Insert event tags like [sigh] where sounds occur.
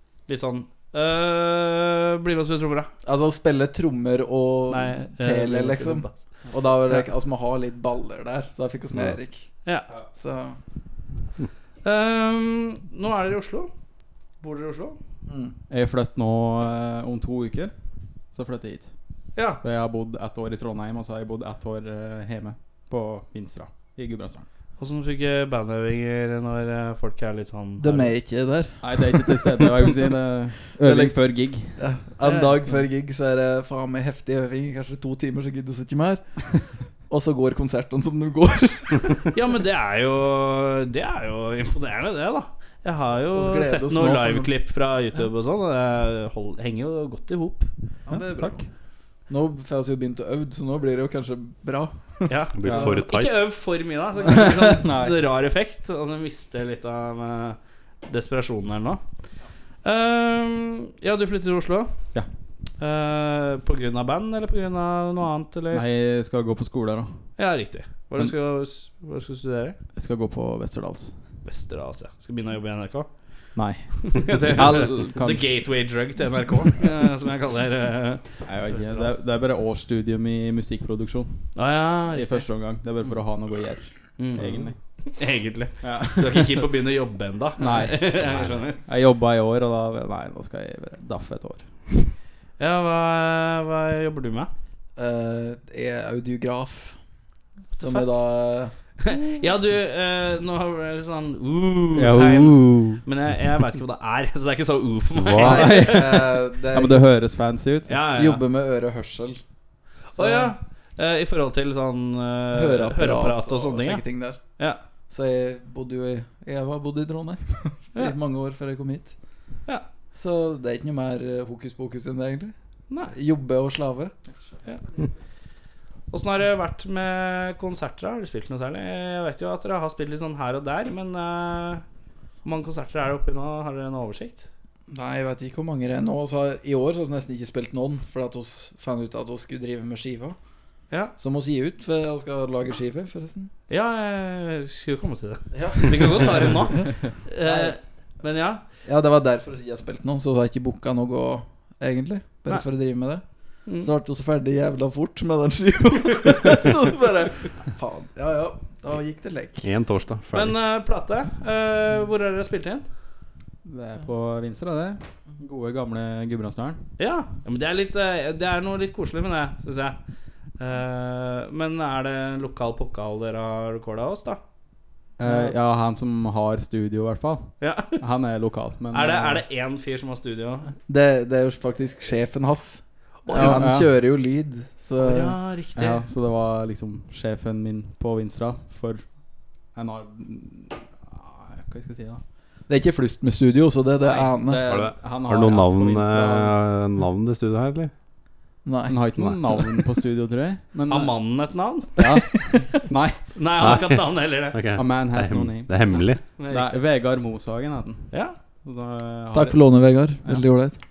Litt sånn eh, Bli med og spille trommer, da. Altså å spille trommer og Nei, eh, tele, bli med og liksom. spille bass. Og da var det altså, må ha litt baller der, så da fikk oss med Ja. Erik. Ja. Så Ehm, nå er dere i Oslo. Bor dere i Oslo? mm. Jeg flytter nå eh, om to uker. Så flytter jeg hit. Ja. Og Jeg har bodd ett år i Trondheim, og så har jeg bodd ett år eh, hjemme på Vinstra i Gudbrandsdalen. Åssen funker bandøvinger når eh, folk er litt sånn De er ikke der. Nei, det er ikke til stede, hva jeg vil si. Det er øving før gig. Ja. Ja. En dag før gig så er det faen meg heftig øving, kanskje to timer, så gidder vi ikke mer. [laughs] Og så går konsertene som de går. Ja, men det er jo Det er jo imponerende, det, da. Jeg har jo Og så glede sett oss noen nå for- liveklipp fra YouTube og sånn, og det hold- henger jo godt i hop. Ja, det er bra. Takk. Nå får vi jo begynt å øve, så nå blir det jo kanskje bra. Ja. Det blir Ja. for Ikke tight. øv for mye, da. Så det kan bli sånn [laughs] Nei. rar effekt. Og den mister litt av eh, desperasjonen eller noe. Ehm, ja, du flytter til Oslo. Ja. Eh, på grunn av band, eller på grunn av noe annet? Eller? Nei, jeg skal gå på skole her, da. Ja, riktig. Hva er det du skal, hva er det du skal studere? Jeg skal gå på Westerdals. Vesterålen, ja. Skal begynne å jobbe i NRK. [laughs] Nei. det, Ja, the kanskje. gateway drug til NRK, eh, som jeg kaller eh, Nei, jeg vet ikke. Det, er, det er bare årsstudium i musikkproduksjon ah, ja, i riktig. første omgang. Det er bare for å ha noe å gjøre, Mm. egentlig. Egentlig. Ja. Du er ikke keen på å begynne å jobbe ennå? Nei. [laughs] jeg skjønner. Jeg jobba i år, og da Nei, nå skal jeg bare daffe et år. Ja, hva, hva jobber du med? [laughs] Eh, jeg er audiograf, som Fuck. er da Ja, du, eh, nå har jeg litt sånn Ja, uh-tegn. uh. Men jeg, jeg veit ikke hva det er, [laughs] så det er ikke så uh for meg. Hva? Nei, eh, det ja, men det høres fancy ut. [laughs] Ja, ja. jobber med ørehørsel. Å ja. Eh, I forhold til sånn eh, høreapparat, og sånne ting. ting der. Ja. Så jeg bodde jo i Jeg har bodd i Trondheim [laughs] Ja. i mange år før jeg kom hit. Ja. Så det er ikke noe mer eh, hokus pokus enn det, egentlig. ja. Nei. Jobbe og slave. Åssen har det vært med konserter? da? Har du spilt noe særlig? Jeg vet jo at dere har spilt litt sånn her og der, men eh, hvor mange konserter er det oppi nå? Har dere en oversikt? Nei, jeg vet ikke hvor mange det er nå. Så har- I år så har vi nesten ikke spilt noen, fordi at oss fant ut at vi skulle drive med skiva. Ja. Som vi gir ut, for jeg skal lage skive, forresten. Ja, jeg skulle komme til det. Ja. Vi kan godt ta det nå. Eh, Nei. men ja. Ja, det var derfor jeg ikke har spilt noen, så jeg har ikke booka noe egentlig. Bare Nei. for å drive med det. Mm. Så ble vi ferdig jævla fort med den skiva. [laughs] så bare Faen. Ja ja, da gikk det lekk. Én torsdag, Men ferdig. eh, plate, eh, hvor har dere spilt inn? Det er på Vinstra, det. Gode, gamle Gudbrandsdalen. Ja, ja, men det er, litt, eh, det er noe litt koselig med det, syns jeg. Eh, men er det en lokal pokal dere har recorda oss, da? Eh, ja, han som har studio, i hvert fall. Ja. [laughs] Han er lokal, men eh, Er det, er det én fyr som har studio? Det, det er jo faktisk sjefen hans. Å, ja, han ja. kjører jo lyd, så Å, ja, riktig. Eh, Ja, så det var liksom sjefen min på Vinstra for en har Hva skal jeg si, da? Det er ikke flust med studio, så det, det er Nei, Ane. Har du- eh, han Har du noen hatt på navn, Vinstra. eh, navn i studioet her, eller? Han Nei. har ikke noe navn på studio, tror jeg. Men, Har mannen et navn? ja. [laughs] Nei, Nei, han har ikke hatt navn heller, det. Ok. eh, a man Det er, has no hem name. det er hemmelig. Men Det er Vegard Moshagen heter han. riktig. Ja. Da har- Takk for lånet, Vegard. Veldig ålreit.